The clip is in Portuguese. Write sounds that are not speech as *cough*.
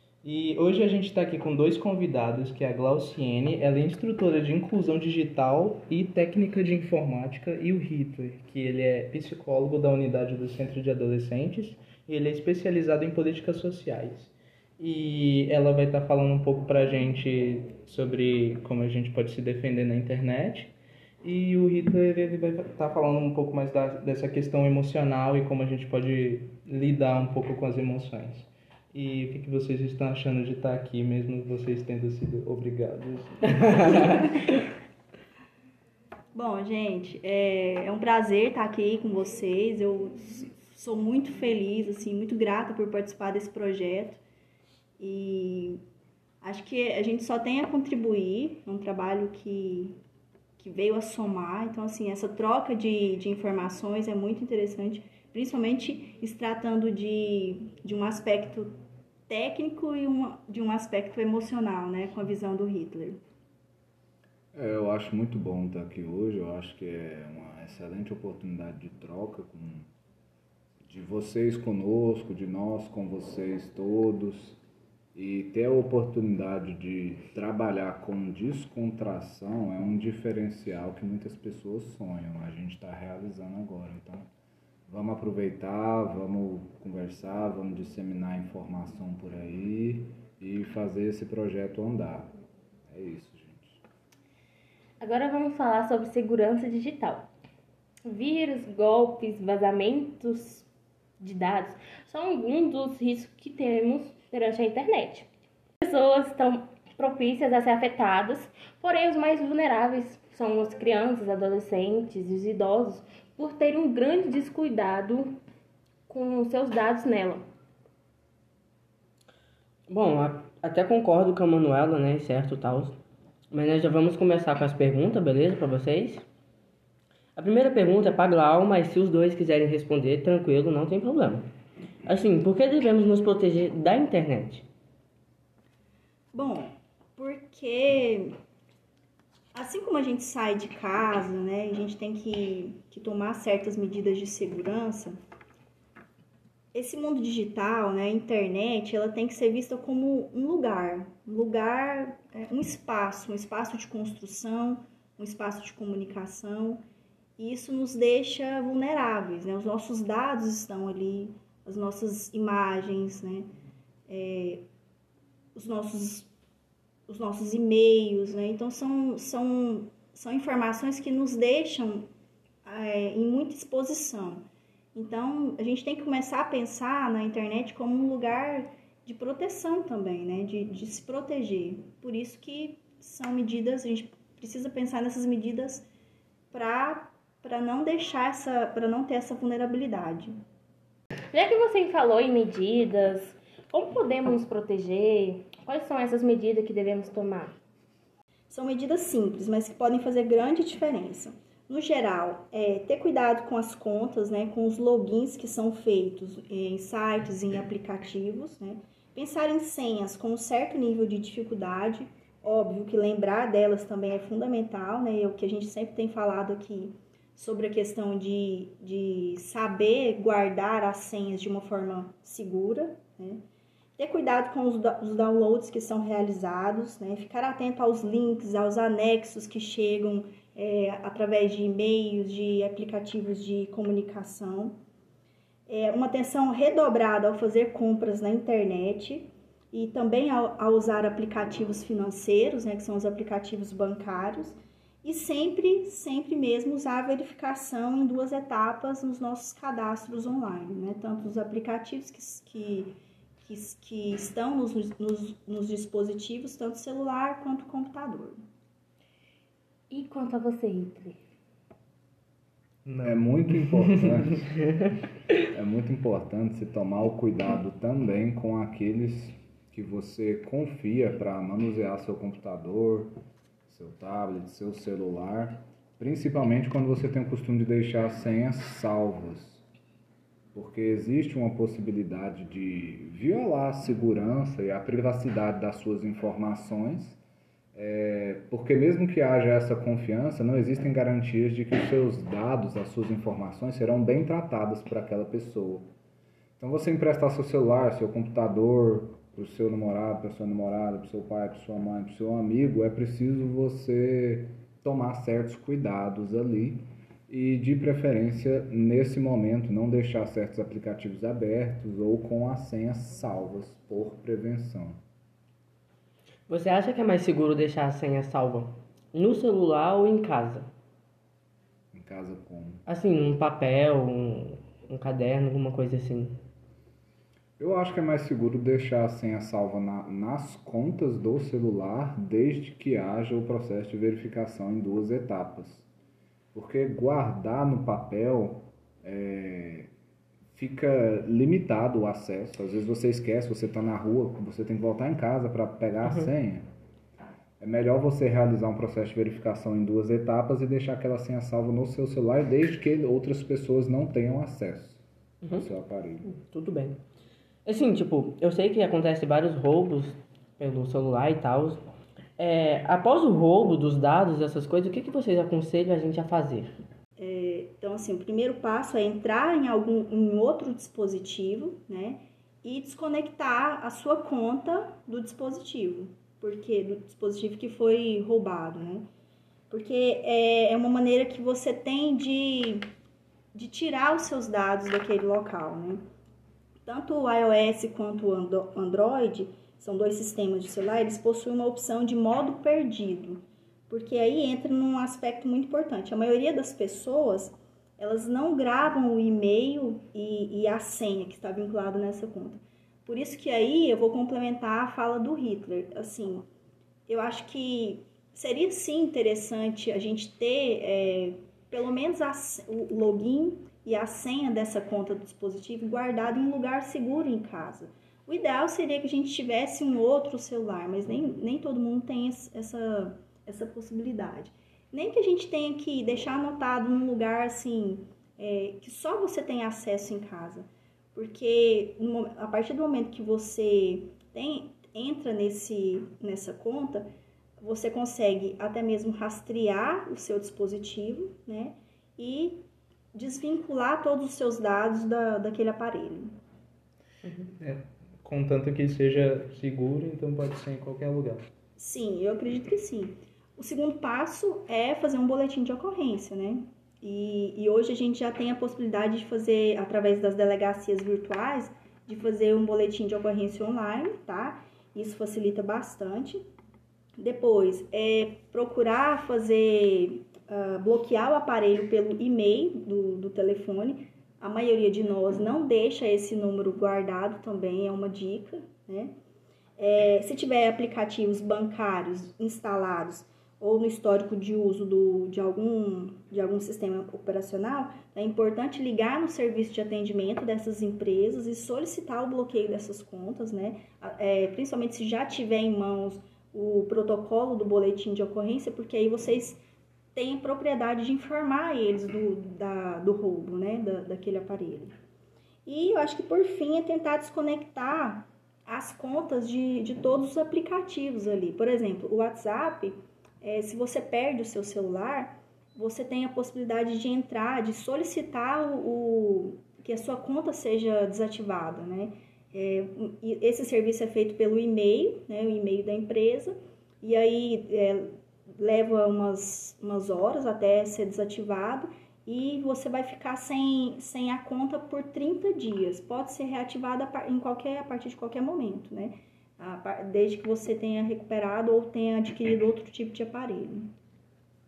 E hoje a gente está aqui com dois convidados, que é a Glauciene, ela é instrutora de inclusão digital e técnica de informática, e o Hitler, que ele é psicólogo da unidade do Centro de Adolescentes, e ele é especializado em políticas sociais. E ela vai estar falando um pouco pra gente sobre como a gente pode se defender na internet. E o Hitler ele vai estar falando um pouco mais da, dessa questão emocional e como a gente pode lidar um pouco com as emoções. E o que, que vocês estão achando de estar aqui, mesmo vocês tendo sido obrigados? *laughs* Bom, gente, é, é um prazer estar aqui com vocês. Eu sou muito feliz, assim, muito grata por participar desse projeto. E acho que a gente só tem a contribuir, é um trabalho que, que veio a somar. Então, assim, essa troca de, de informações é muito interessante, principalmente se tratando de, de um aspecto técnico e uma, de um aspecto emocional, né, com a visão do Hitler. É, eu acho muito bom estar aqui hoje. Eu acho que é uma excelente oportunidade de troca com, de vocês conosco, de nós com vocês todos. E ter a oportunidade de trabalhar com descontração é um diferencial que muitas pessoas sonham. A gente está realizando agora. Então, vamos aproveitar, vamos conversar, vamos disseminar informação por aí e fazer esse projeto andar. É isso, gente. Agora vamos falar sobre segurança digital. Vírus, golpes, vazamentos de dados são alguns dos riscos que temos perante a internet. As pessoas estão propícias a ser afetadas, porém os mais vulneráveis são as crianças, adolescentes e os idosos por terem um grande descuidado com seus dados nela. Bom, até concordo com a Manuela, né? Certo, tal. Mas nós já vamos começar com as perguntas, beleza? Pra vocês. A primeira pergunta é pra Glau, mas se os dois quiserem responder, tranquilo, não tem problema. Assim, por que devemos nos proteger da internet? Bom, porque assim como a gente sai de casa, né, a gente tem que, que tomar certas medidas de segurança, esse mundo digital, né, a internet, ela tem que ser vista como um lugar, um lugar, é, um espaço, um espaço de construção, um espaço de comunicação, e isso nos deixa vulneráveis, né, os nossos dados estão ali, as nossas imagens, né, é, os nossos os nossos e-mails, né? Então são, são, são informações que nos deixam é, em muita exposição. Então a gente tem que começar a pensar na internet como um lugar de proteção também, né? De, de se proteger. Por isso que são medidas, a gente precisa pensar nessas medidas para não deixar essa, para não ter essa vulnerabilidade. Já que você falou em medidas, como podemos nos proteger? Quais são essas medidas que devemos tomar? São medidas simples, mas que podem fazer grande diferença. No geral, é ter cuidado com as contas, né, com os logins que são feitos em sites, em aplicativos, né? Pensar em senhas com um certo nível de dificuldade. Óbvio que lembrar delas também é fundamental, né? É o que a gente sempre tem falado aqui sobre a questão de, de saber guardar as senhas de uma forma segura, né? Ter cuidado com os, os downloads que são realizados, né? Ficar atento aos links, aos anexos que chegam é, através de e-mails, de aplicativos de comunicação. É, uma atenção redobrada ao fazer compras na internet e também ao, ao usar aplicativos financeiros, né? Que são os aplicativos bancários. E sempre, sempre mesmo usar a verificação em duas etapas nos nossos cadastros online, né? Tanto os aplicativos que, que que, que estão nos, nos, nos dispositivos, tanto celular quanto computador. E quanto a você, Hitler? É muito importante. *laughs* é muito importante se tomar o cuidado também com aqueles que você confia para manusear seu computador, seu tablet, seu celular, principalmente quando você tem o costume de deixar senhas salvas. Porque existe uma possibilidade de violar a segurança e a privacidade das suas informações É, porque mesmo que haja essa confiança, não existem garantias de que os seus dados, as suas informações serão bem tratadas por aquela pessoa. Então você emprestar seu celular, seu computador para o seu namorado, para sua namorada, para o seu pai, para sua mãe, para o seu amigo, é preciso você tomar certos cuidados ali e de preferência nesse momento não deixar certos aplicativos abertos ou com as senhas salvas por prevenção. Você acha que é mais seguro deixar a senha salva no celular ou em casa? Em casa como? Assim, um papel, um, um caderno, alguma coisa assim. Eu acho que é mais seguro deixar a senha salva na, nas contas do celular, desde que haja o processo de verificação em duas etapas. Porque guardar no papel é, fica limitado o acesso. Às vezes você esquece, você está na rua, você tem que voltar em casa para pegar a uhum. senha. É melhor você realizar um processo de verificação em duas etapas e deixar aquela senha salva no seu celular, desde que outras pessoas não tenham acesso uhum. ao seu aparelho. Tudo bem. Assim, tipo, eu sei que acontece vários roubos pelo celular e tal. É, após o roubo dos dados, essas coisas, o que, que vocês aconselham a gente a fazer? É, então, assim, o primeiro passo é entrar em algum em outro dispositivo, né? E desconectar a sua conta do dispositivo, porque do dispositivo que foi roubado, né? Porque é, é uma maneira que você tem de, de tirar os seus dados daquele local, né? Tanto o iOS quanto o Android, são dois sistemas de celular, eles possuem uma opção de modo perdido, porque aí entra num aspecto muito importante. A maioria das pessoas, elas não gravam o e-mail e, e a senha que está vinculado nessa conta. Por isso que aí eu vou complementar a fala do Hitler. Assim, eu acho que seria sim interessante a gente ter é, pelo menos a, o login e a senha dessa conta do dispositivo guardado em um lugar seguro em casa. O ideal seria que a gente tivesse um outro celular, mas nem, nem todo mundo tem essa, essa possibilidade. Nem que a gente tenha que deixar anotado num lugar assim, é, que só você tem acesso em casa. Porque no, a partir do momento que você tem, entra nesse, nessa conta, você consegue até mesmo rastrear o seu dispositivo, né? E desvincular todos os seus dados da, daquele aparelho. É, contanto que seja seguro, então pode ser em qualquer lugar. Sim, eu acredito que sim. O segundo passo é fazer um boletim de ocorrência, né? E, e hoje a gente já tem a possibilidade de fazer, através das delegacias virtuais, de fazer um boletim de ocorrência online, tá? Isso facilita bastante. Depois, é procurar fazer uh, bloquear o aparelho pelo e-mail do, do telefone. A maioria de nós não deixa esse número guardado também, é uma dica, né? É, se tiver aplicativos bancários instalados ou no histórico de uso do, de, algum, de algum sistema operacional, é importante ligar no serviço de atendimento dessas empresas e solicitar o bloqueio dessas contas, né? É, principalmente se já tiver em mãos o protocolo do boletim de ocorrência, porque aí vocês tem propriedade de informar eles do, da, do roubo, né, da, daquele aparelho. E eu acho que por fim é tentar desconectar as contas de, de todos os aplicativos ali. Por exemplo, o WhatsApp, é, se você perde o seu celular, você tem a possibilidade de entrar, de solicitar o, o que a sua conta seja desativada, né? É, esse serviço é feito pelo e-mail, né, o e-mail da empresa, e aí é, leva umas, umas horas até ser desativado e você vai ficar sem, sem a conta por 30 dias. Pode ser reativada em qualquer, a partir de qualquer momento, né? Desde que você tenha recuperado ou tenha adquirido outro tipo de aparelho.